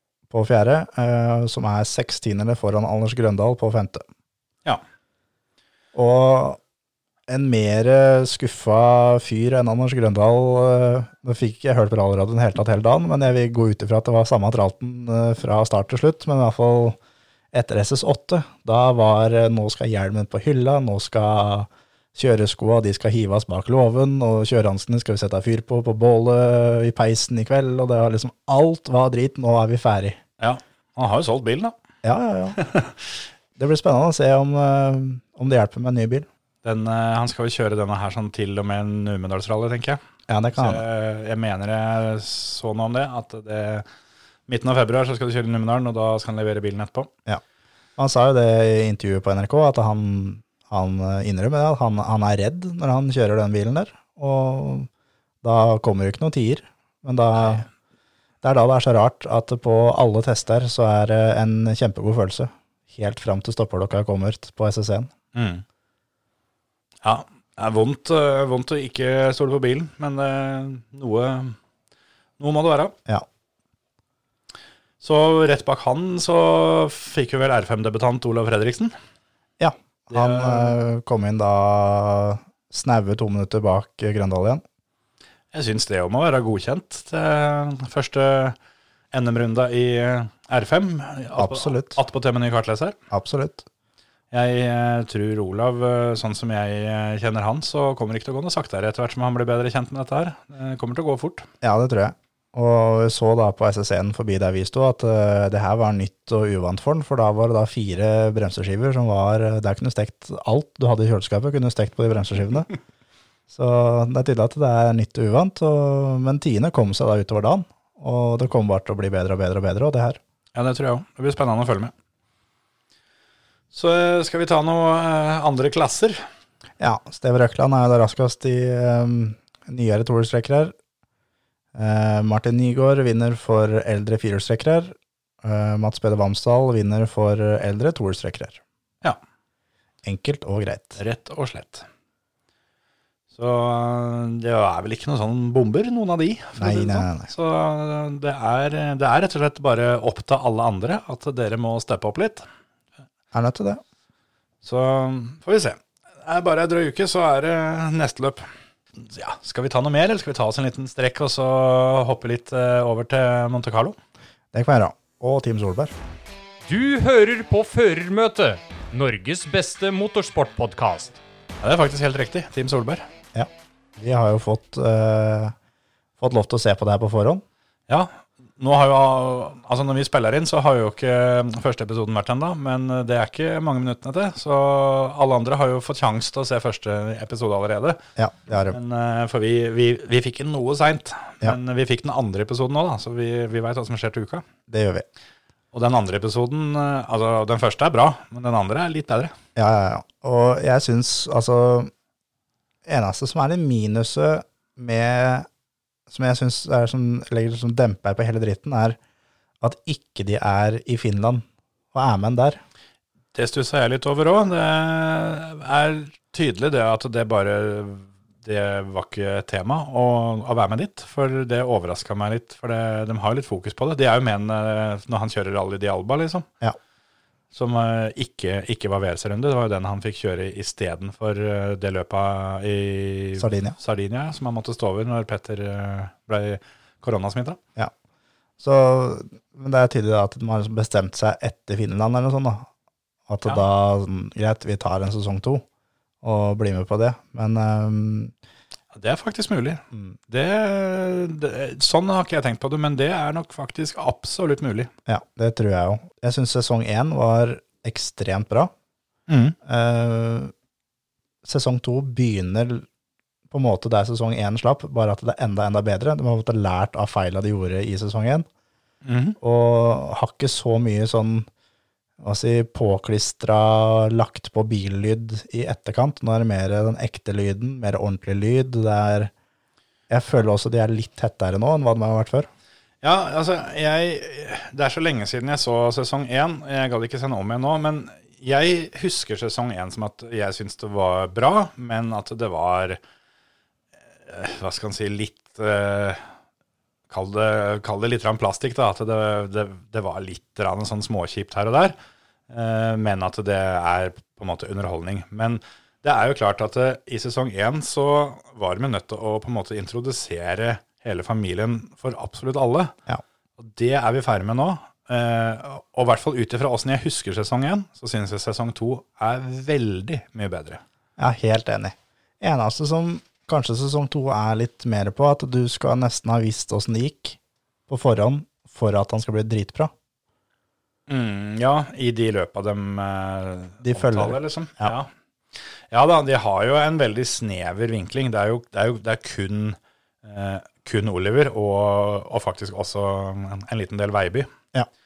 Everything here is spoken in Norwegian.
på fjerde, eh, som er seks tiendere foran Anders Grøndal på femte. Ja. Og en mer eh, skuffa fyr enn Anders Grøndal eh, Nå fikk ikke jeg hørt på rallyradioen hele tatt hele dagen, men jeg vil gå ut ifra at det var samme tralten eh, fra start til slutt, men i hvert fall etter SS8. Da var eh, nå skal hjelmen på hylla, nå skal kjøreskoa de skal hives bak låven, og kjørehansene skal vi sette fyr på på bålet eh, i peisen i kveld, og det var liksom alt var drit, nå er vi ferdig. ja, han har jo solgt bilen, da. Ja, ja, ja. Det blir spennende å se om, eh, om det hjelper med en ny bil. Den, eh, han skal jo kjøre denne her sånn til og med Numedalsrally, tenker jeg. Ja, det Så kan hende. jeg, jeg mener jeg så noe om det, at det midten av februar så skal du kjøre i Numedalen, og da skal han levere bilen etterpå. Han sa jo det i intervjuet på NRK, at han, han eh, innrømmer det, at han, han er redd når han kjører den bilen der. Og da kommer jo ikke noen tier. Men da, det er da det er så rart at på alle tester så er det en kjempegod følelse. Helt fram til stoppeklokka kommer på SSN. Mm. Ja, det er vondt, eh, vondt å ikke stole på bilen, men eh, noe, noe må det være. Ja. Så rett bak han så fikk vi vel R5-debutant Olav Fredriksen. ja. Det- Han eh, kom inn da snaue to minutter bak eh, Grøndal igjen. Jeg syns det òg må være godkjent til første NM-runda i R5. Absolutt. Attpåtil med ny kartleser. Absolutt. Jeg eh, tror Olav, eh, sånn som jeg eh, kjenner han, så kommer det ikke til å gå noe saktere etter hvert som han blir bedre kjent med dette her. Det kommer til å gå fort. Ja, det tror jeg. Og vi så da på SSN forbi der vi sto at eh, det her var nytt og uvant for den, for da var det da fire bremseskiver som var eh, Der kunne du stekt alt du hadde i kjøleskapet, kunne du stekt på de bremseskivene. Så det er tydelig at det er nytt og uvant, og, men tiende kom seg da utover dagen. Og det kommer bare til å bli bedre og bedre og bedre, og det her. Ja, det tror jeg òg. Det blir spennende å følge med. Så eh, skal vi ta noen eh, andre klasser. Ja, Steve Røkland er jo da raskest i um, nyere tohjulstrekkere. her. Eh, Martin Nygaard vinner for eldre firehjulstrekkere. her. Eh, Mats Peder Vamsdal vinner for eldre tohjulstrekkere. her. Ja. Enkelt og greit. Rett og slett. Så eh, det er vel ikke noen sånn bomber, noen av de. for å si Nei, det nei, sånn. nei. Så eh, det er, det er rett og slett bare opp til alle andre at dere må steppe opp litt. Er nødt til det. Så eh, får vi se. Det er bare ei drøy uke, så er det neste løp. Ja, skal vi ta noe mer, eller skal vi ta oss en liten strekk og så hoppe litt eh, over til Monte Carlo? Det kan være. Og Team Solberg. Du hører på Førermøtet, Norges beste motorsportpodkast. Ja, det er faktisk helt riktig. Team Solberg. Ja. Vi har jo fått, eh, fått lov til å se på det her på forhånd. Ja, nå har jo, altså når vi spiller inn, så har jo ikke første episoden vært ennå, men det er ikke mange minuttene til. Så alle andre har jo fått sjanse til å se første episode allerede. Ja, det har det. Men, eh, for vi, vi, vi fikk den noe seint, Ja. men vi fikk den andre episoden nå, da, så vi, vi veit hva som skjer til uka. Det gjør vi. Og den andre episoden, eh, altså den første er bra, men den andre er litt bedre. Ja, ja, ja. Og jeg syns altså Eneste som er det minuset med Som jeg syns er som, legger som demper på hele dritten, er at ikke de er i Finland og er med der. Det stussa jeg litt over òg. Det er tydelig det at det bare Det var ikke tema å, å være med dit, for det overraska meg litt. For det, de har jo litt fokus på det. De er jo med en, eh, når han kjører rally di Alba, liksom. Ja. Som eh, ikke, ikke var VRC-runde. Det var jo den han fikk kjøre istedenfor eh, det løpet i Sardinia. Sardinia, som han måtte stå over når Petter eh, ble koronasmitta. Så men det er tydelig at de har liksom bestemt seg etter Finland eller noe sånt. da. At Ja. da sånn, Greit, vi tar en sesong to og blir med på det. Men ehm, Det er faktisk mulig. Mm. Det, det, sånn har ikke jeg tenkt på det, men det er nok faktisk absolutt mulig. ja, det tror jeg jo. Jeg syns sesong én var ekstremt bra. Eh, sesong to begynner på en måte der sesong én slapp, bare at det er enda, enda bedre. De har på en måte lært av feila de gjorde i sesong én, Mhm. og har ikke så mye sånn hva si, påklistra, lagt på billyd i etterkant. Nå er det mer den ekte lyden, mer ordentlig lyd. Det er Jeg føler også de er litt tettere nå enn hva de har vært før. Ja, altså, jeg, det er så lenge siden jeg så sesong én. Jeg gadd ikke se den om igjen nå, men jeg husker sesong én som at jeg syntes det var bra, men at det var eh, Hva skal en si litt eh, Kall det, kall det litt rann plastikk, da. At det, det, det var litt rann sånn småkjipt her og der. eh, Men at det er på en måte underholdning. Men det er jo klart at eh, i sesong én så var vi nødt til å på en måte introdusere hele familien for absolutt alle. Ja. Og det er vi ferdig med nå. Eh, og i hvert fall ut ifra åssen jeg husker sesong én, så syns jeg sesong to er veldig mye bedre. Jeg er helt enig. Eneste som kanskje sesong to er litt mer på, at du skal nesten ha visst åssen det gikk på forhånd for at han skal bli dritbra. Mm, ja, i de løpa de eh, De følger. liksom. Ja. Ja. ja da, de har jo en veldig snever vinkling. Det er jo, det er jo det er kun, eh, kun Oliver, og, og faktisk også en, en liten del Veiby. Ja.